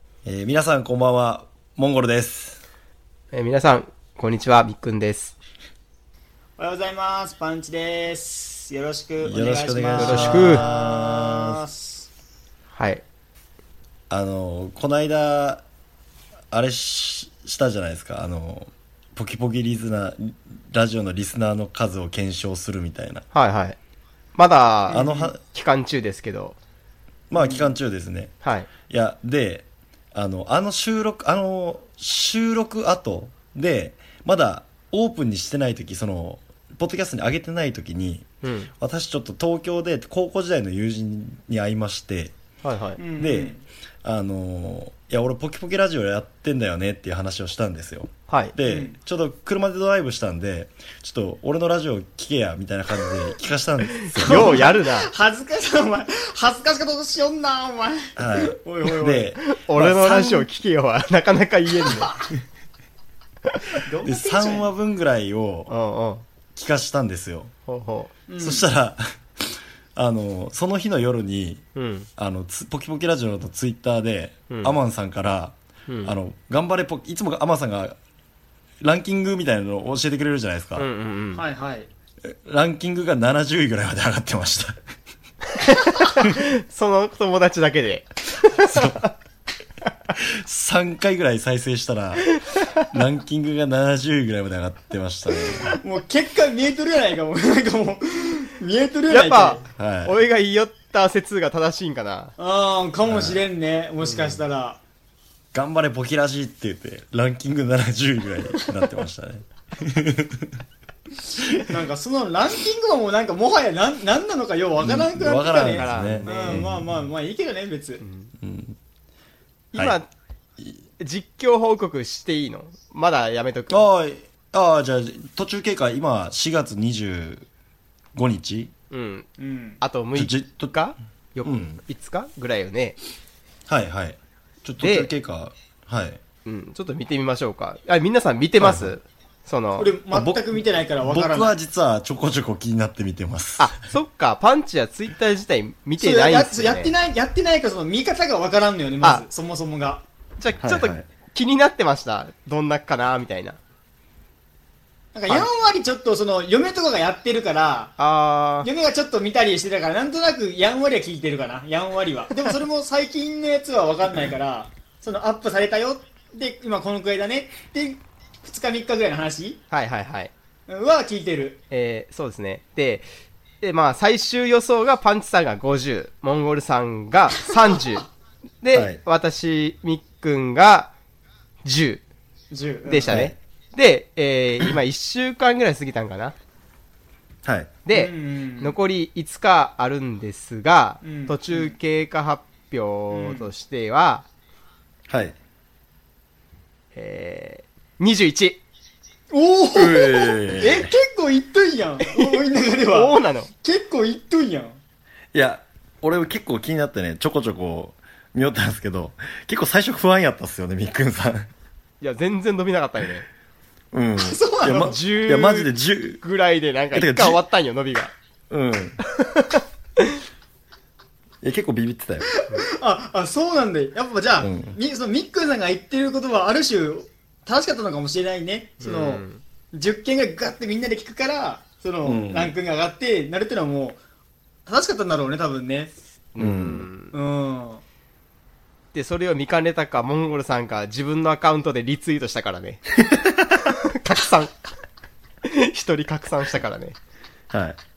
えー皆さんこんばんは、モンゴルです。えー皆さん、こんにちは、みっくんです。おはようございます。パンチです。よろしくおよ願ろいししくおます。願いします。よろしくはい。あの、こないだ、あれししたじゃないですか、あの、ポキポキリズナ、ラジオのリスナーの数を検証するみたいな。はいはい。まあだ、のは、期間中ですけど、まあ期間中ですね。はい。いや、で、あの、あの収録、あの、収録後で、まだオープンにしてない時、その、ポッドキャストに上げてない時に、うん。私ちょっと東京で高校時代の友人に会いまして、はいはい。うんで、あの、いや、俺ポキポキラジオやってんだよねっていう話をしたんですよ。はい。で、うんちょっと車でドライブしたんで、ちょっと俺のラジオ聞けや、みたいな感じで聞かしたんですよ。ようやるな。恥ずかしい、お前。恥ずかしかったことしよんな、お前。はい。おいおいおい。で、 俺まのあ話を聞けよは、なかなか言え んね。どんでだけ言っちゃう3話分ぐらいをうんうん。聞かしたんですよ。ほうほうんそしたら、 あの、その日の夜に、う。うん。あの、つポキポキラジオのツイッターで、うんアマンさんから、うんあの、頑張れポキ、いつもアマンさんが、ランキングみたいなのを教えてくれるじゃないですか。うんうんうん。はいはい。ランキングが70位ぐらいまで上がってました。その友達だけで。 3回ぐらい再生した ら、ランキングが70位ぐらいまで上がってましたね。もう結果見えとるやないか、もう。 なんかもう、見えとるやなやっいかぱ。、はい。俺が言いよった説が正しいんかな。ああ、かもしれんね。もしかしたら。頑張れポキラジって言って、ランキング70位ぐらいになってましたね。なんかそのランキングはもうなんかもはやなん、なんなのかようわからんくなってきうたんねわ。からんですわねから。んうん、まあまあまあいいけどね、別。今、はい実況報告していいのまだやめとく。ああ、ああ、じゃあ、途中経過、今、4月25日うん。うん。あとちょ6ちょ日ようん5日ぐらいよね。はいはい。ちょっと途で中経過、はい。うん。ちょっと見てみましょうか。あ、皆さん見てます、はいその俺、、全く見てないからわ僕からない。は実はちょこちょこ気になって見てます。あ、そっか、パンチやツイッター自体見そうてないんやでやすそうよ、やね。ってない、やってないからその見方がわからんのよね、まあず、そもそもが。じゃはあ、いちょっと気になってました。どんなかなみたいな。なんか4割ちょっとその、嫁とかがやってるから、あー、嫁がちょっと見たりしてたから、なんとなくやんわりは聞いてるかな、やんわりは。でもそれも最近のやつはわかんないから、そのアップされたよ、で、今このくらいだねって、2日3日ぐらいの話はいはいはい。うんは聞いてる。えー、そうですね。で、で、まあ、最終予想がパンチさんが50、モンゴルさんが30。で、 はい私、みっくんが10 10。うんでしたね。はいで、えー、今1週間ぐらい過ぎたんかな。はい。で、うん残り5日あるんですが、うん途中経過発表としては、はい。えー、21。おおえ、え結構いっとんやん。多い中で おうは。なの。結構いっとんやん。いや、俺結構気になってね、ちょこちょこ見よったんですけど、結構最初不安やったっすよね、みっくんさん。いや、全然伸びなかったよね。うん。 そうなのいや、ま、 10いやマジで10、ぐらいでなんかえてか1回終わったんよ、伸びが。うん。い や、結構ビビってたよ。あ、あ、そうなんだ。やっぱじゃあ、うんみそのミックさんが言ってることはある種正しかったのかもしれないね。その、うん10件がガッてみんなで聞くから、その、うんランクが上がって、なるってのはもう、正しかったんだろうね、多分ね。うんうん。で、それを見かねたか、モンゴルさんか、自分のアカウントでリツイートしたから ね。拡散。一人拡散したからね。は